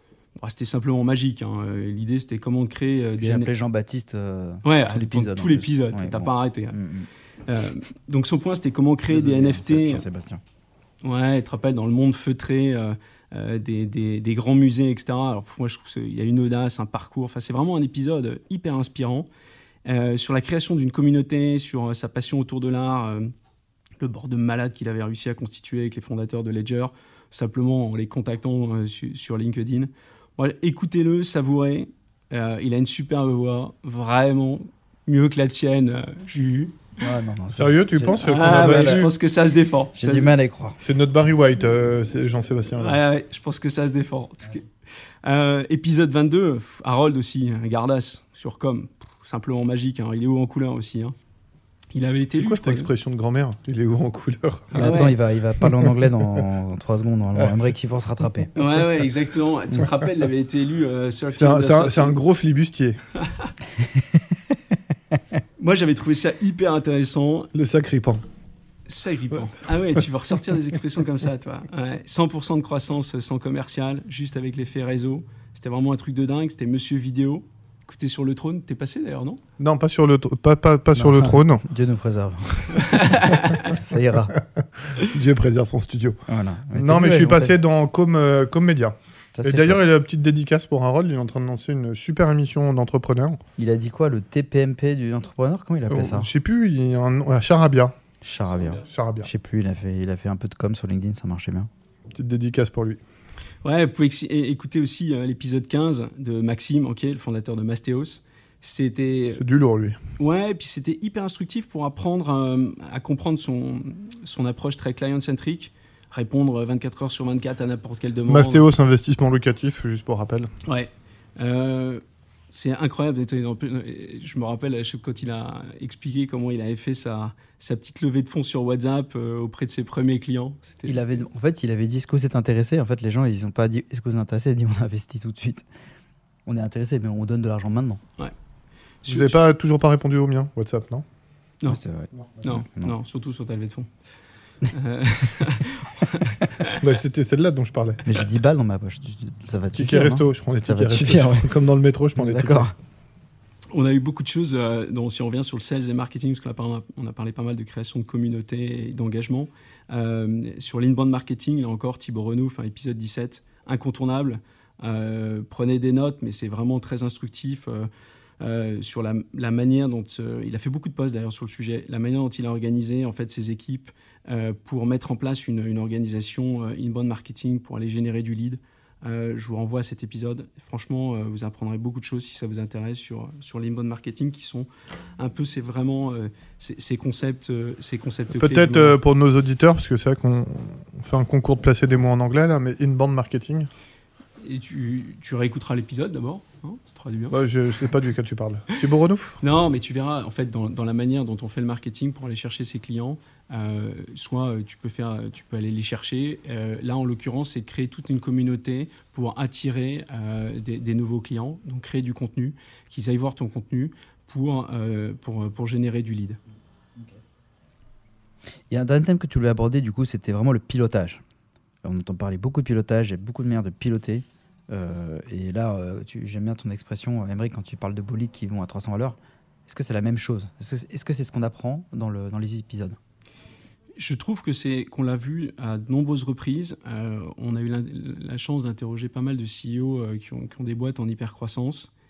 c'était simplement magique. hein. Euh, L'idée, c'était comment créer euh, des J'ai appelé Jean-Baptiste. euh, Ouais, tout l'épisode, Tout l'épisode. Ouais, T'as bon. pas arrêté. hein. mm, mm. Euh, donc son point, c'était comment créer Désolé, des NFT. Jean-Sébastien. Ouais, tu te rappelles, dans le monde feutré euh, euh, des, grands musées, etc. Alors, moi, je trouve qu'il y a une audace, un parcours. Enfin, c'est vraiment un épisode hyper inspirant euh, sur la création d'une communauté, sur euh, sa passion autour de l'art, euh, le bord de malade qu'il avait réussi à constituer avec les fondateurs de Ledger, simplement en les contactant su- sur LinkedIn. Écoutez-le, savourez. Il a une superbe voix, vraiment mieux que la tienne. Non, non, Sérieux, tu penses qu'on Ah, a bah, battu je pense que ça se défend. J'ai Ça- du mal à y croire. C'est notre Barry White, euh, c'est Jean-Sébastien. là. Ouais, ouais, je pense que ça se défend. en tout cas. Euh, épisode 22, pff, Harold aussi, un gardasse sur com, simplement magique. hein. Il est haut en couleur aussi. hein. Il avait été C'est élu, quoi cette expression de grand-mère? Il est où en couleur? Ah Mais attends, ouais. il va, il va parler en anglais dans 3 secondes. J'aimerais qu'il va se rattraper. Ouais, ouais, exactement. Tu te rappelles, il avait été élu euh, Sir C'est un, un- un gros flibustier, Moi, j'avais trouvé ça hyper intéressant. le sacripant. Ça grippant. Ah ouais, tu vas ressortir des expressions comme ça, toi. Ouais. 100% de croissance sans commercial, juste avec l'effet réseau. C'était vraiment un truc de dingue. C'était Monsieur Vidéo. Écoutez, sur le trône, t'es passé d'ailleurs, non? Non, pas sur le, tr- pas, pas, pas sur Non. le trône. Dieu nous préserve. ça ira. Dieu préserve son studio. Voilà. non, mais je suis passé dans Com, euh, Com. Et d'ailleurs, il a une petite dédicace pour Harold. Il est en train de lancer une super émission d'entrepreneur. il a dit quoi Le TPMP du entrepreneur? Comment il appelait ça? Oh, Je sais plus, il a un nom- à Charabia. Charabia. Charabia. Je sais plus, il a, fait, il a fait un peu de com sur LinkedIn, ça marchait bien. Petite dédicace pour lui. Ouais, vous pouvez écouter aussi euh, l'épisode 15 de Maxime, ok, le fondateur de Mastéos. C'était C'est du lourd, lui. ouais, et puis c'était hyper instructif pour apprendre euh, à comprendre son, son approche très client-centric, répondre 24 heures sur 24 à n'importe quelle demande. Mastéos Investissement Locatif, juste pour rappel. Ouais. Euh, c'est incroyable. Je me rappelle quand il a expliqué comment il avait fait sa, sa petite levée de fonds sur WhatsApp euh, auprès de ses premiers clients. Il avait, en fait, il avait dit est-ce que vous êtes intéressé? En fait, les gens, ils n'ont pas dit est-ce que vous êtes intéressé? Ils ont dit on investit tout de suite. On est intéressé, mais on donne de l'argent maintenant. Vous n'avez pas, toujours pas répondu au mien, WhatsApp, non? Non. Ouais, c'est vrai. Non, Non. non, surtout sur ta levée de fonds. Euh, Bah, C'était celle-là dont je parlais. Mais j'ai 10 balles dans ma poche. Ça va te Ticket resto, je prends des Ça tickets resto. ouais. Comme dans le métro, je prends des tickets. D'accord. On a eu beaucoup de choses, euh, dont, si on revient sur le sales et marketing, parce qu'on a, parlé- on a parlé pas mal de création de communauté et d'engagement. Euh, sur l'inbound marketing, là encore, Thibaut Renouf, un épisode 17, incontournable. Euh, prenez des notes, mais c'est vraiment très instructif euh, sur la, la manière dont euh, il a fait beaucoup de posts d'ailleurs sur le sujet, la manière dont il a organisé en fait ses équipes euh, pour mettre en place une, une organisation inbound marketing pour aller générer du lead. Je vous renvoie à cet épisode. Franchement, vous apprendrez beaucoup de choses si ça vous intéresse sur, sur l'inbound marketing, qui sont un peu, c'est vraiment ces, concepts, ces concepts clés, Peut-être pour nos auditeurs, parce que c'est vrai qu'on on fait un concours de placer des mots en anglais, là, mais inbound marketing. Et tu, tu réécouteras l'épisode d'abord, hein, ça te fera du bien. Ouais, je ne sais pas duquel tu parles. Thibaut Renouf Non, mais tu verras, en fait, dans, dans la manière dont on fait le marketing pour aller chercher ses clients, euh, soit euh, tu peux, faire, tu peux aller les chercher. euh, là, en l'occurrence, c'est de créer toute une communauté pour attirer euh, des, des nouveaux clients, donc créer du contenu, qu'ils aillent voir ton contenu pour, euh, pour, pour générer du lead. Il y a un dernier thème que tu voulais aborder, du coup, c'était vraiment le pilotage. On entend parler beaucoup de pilotage, il y a beaucoup de manières de piloter. Euh, et là, euh, j'aime bien ton expression, euh, Emery, quand tu parles de bolides qui vont à 300 à l'heure. Est-ce que c'est la même chose? Est-ce que c'est est -ce qu'on apprend dans, le, dans les épisodes? Je trouve que c'est qu'on l'a vu à de nombreuses reprises. Euh, on a eu la, chance d'interroger pas mal de CEO euh, qui, ont, des boîtes en hyper croissance.